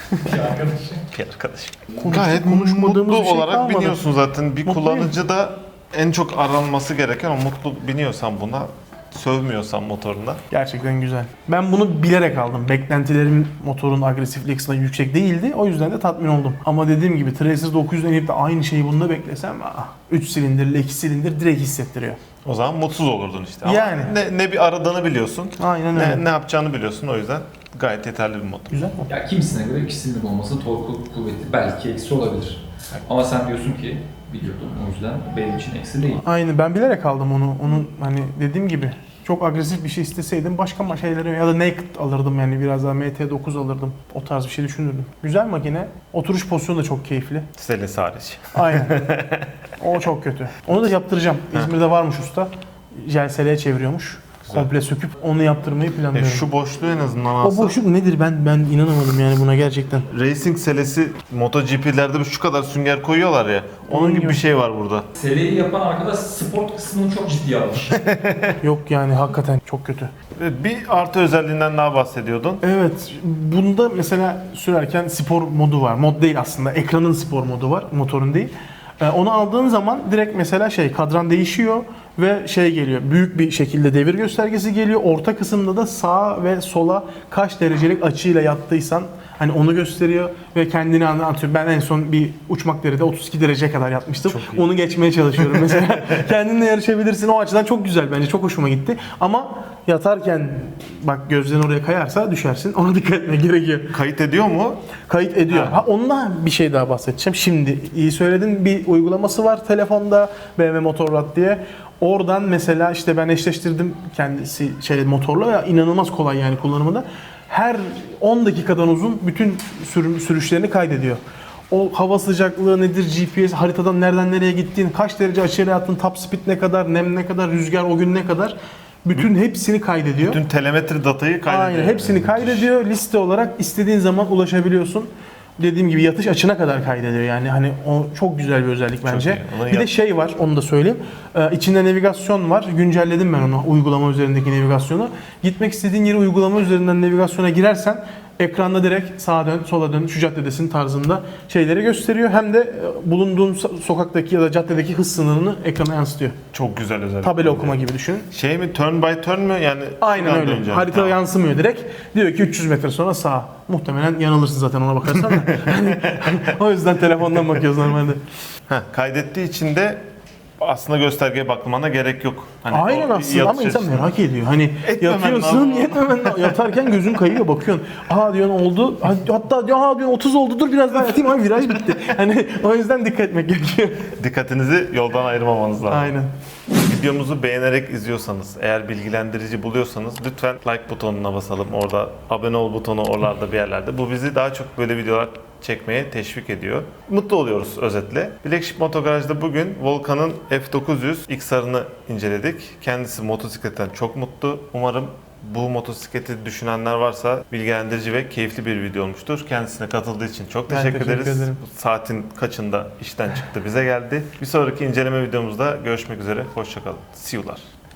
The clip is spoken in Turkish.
Bir arkadaşım. Bir arkadaşım. Konuş- Gayet konuşmadığımız mutlu bir şey olarak kalmadı. biniyorsun zaten. Bir Mutluyum. kullanıcı da en çok aranması gereken o mutlu biniyorsan buna, sövmüyorsan motoruna. Gerçekten güzel. Ben bunu bilerek aldım. Beklentilerim motorun agresifliği açısından yüksek değildi. O yüzden de tatmin oldum. Ama dediğim gibi Tracer 900'den inip de aynı şeyi bunda beklesem ah, 3 silindirli 2 silindir direkt hissettiriyor. O zaman mutsuz olurdun işte. Ama Yani. Ne, ne bir aradığını biliyorsun, Aynen öyle. ne, ne yapacağını biliyorsun. O yüzden gayet yeterli bir motor. Güzel mi? Ya kimisine göre ikisinin de olması torku kuvveti belki eksi olabilir. Ama sen diyorsun ki biliyordum o yüzden benim için eksi değil. Aynı ben bilerek aldım onu. Onun hani dediğim gibi çok agresif bir şey isteseydim başka şeylere ya da naked alırdım yani biraz daha MT9 alırdım. O tarz bir şey düşünürdüm. Güzel makine. Oturuş pozisyonu da çok keyifli. Selesi hariç. Aynen. o çok kötü. Onu da yaptıracağım. İzmir'de varmış usta. Jelseleye çeviriyormuş. Komple söküp onu yaptırmayı E, planlıyorum. şu boşluğu en azından o alsan. boşluk nedir ben ben inanamadım yani buna gerçekten. Racing selesi MotoGP'lerde şu kadar sünger koyuyorlar ya. Onun gibi bir şey var burada. Seleyi yapan arkadaş sport kısmını çok ciddiye almış. Yok yani hakikaten çok kötü. E, Bir artı özelliğinden daha bahsediyordun. Evet, bunda mesela sürerken spor modu var. Mod değil aslında, ekranın spor modu var, motorun değil. Ee, onu aldığın zaman direkt mesela şey kadran değişiyor ve şey geliyor. Büyük bir şekilde devir göstergesi geliyor. Orta kısımda da sağa ve sola kaç derecelik açıyla yattıysan hani onu gösteriyor ve kendini anlatıyor. Ben en son bir uçmak deride 32 dereceye kadar yatmıştım. Onu geçmeye çalışıyorum mesela. Kendinle yarışabilirsin. O açıdan çok güzel bence. Çok hoşuma gitti. Ama yatarken bak gözlerin oraya kayarsa düşersin. Ona dikkat etmek gerekiyor. Kayıt ediyor mu? Kayıt ediyor. Ha. Ha ondan bir şey daha bahsedeceğim. Şimdi iyi söyledin. Bir uygulaması var telefonda BMW Motorrad diye. Oradan mesela işte ben eşleştirdim kendisi şey motorla ve inanılmaz kolay yani kullanımında. Her 10 dakikadan uzun bütün sürüm, sürüşlerini kaydediyor. O hava sıcaklığı nedir, GPS, haritadan nereden nereye gittiğin, kaç derece açıyla yattın, top speed ne kadar, nem ne kadar, rüzgar o gün ne kadar. Bütün hepsini kaydediyor. Bütün telemetri datayı kaydediyor. Aynen hepsini kaydediyor. Liste olarak istediğin zaman ulaşabiliyorsun. Dediğim gibi yatış açına kadar kaydediyor yani hani o çok güzel bir özellik bence. iyi. Onu Bir de yap- şey var onu da söyleyeyim. Ee, içinde navigasyon var. Güncelledim ben onu uygulama üzerindeki navigasyonu. Gitmek istediğin yere uygulama üzerinden navigasyona girersen ekranda direkt sağa dön, sola dön, şu caddedesin tarzında şeyleri gösteriyor. Hem de e, bulunduğun so- sokaktaki ya da caddedeki hız sınırını ekrana yansıtıyor. Çok güzel özellik. Tabela okuma gibi düşün. Şey mi turn by turn mü yani? Aynen öyle. döneceksin. Harita Tamam. yansımıyor direkt. Diyor ki 300 metre sonra sağ. Muhtemelen yanılırsın zaten ona bakarsan da. O yüzden telefondan bakıyoruz normalde. Heh, kaydettiği için de aslında göstergeye bakmana gerek yok. Hani Aynen o aslında ama yatış insan açısından. merak ediyor. Hani Etmemen yatıyorsun, yetmemen lazım. Yatarken gözün kayıyor bakıyorsun. Aa diyorsun oldu. Hatta ya diyorsun 30 oldu dur biraz daha yatayım. Ay viraj bitti. Hani o yüzden dikkat etmek gerekiyor. Dikkatinizi yoldan ayırmamanız lazım. Aynen. Videomuzu beğenerek izliyorsanız, eğer bilgilendirici buluyorsanız lütfen like butonuna basalım. Orada abone ol butonu oralarda bir yerlerde. Bu bizi daha çok böyle videolar çekmeye teşvik ediyor. Mutlu oluyoruz özetle. Blackship Motogaraj'da bugün Volkan'ın F900 XR'ını inceledik. Kendisi motosikletten çok mutlu. Umarım bu motosikleti düşünenler varsa bilgilendirici ve keyifli bir video olmuştur. Kendisine katıldığı için çok teşekkür, teşekkür ederiz. ederim. Saatin kaçında işten çıktı bize geldi. Bir sonraki inceleme videomuzda görüşmek üzere. Hoşçakalın. See you'lar.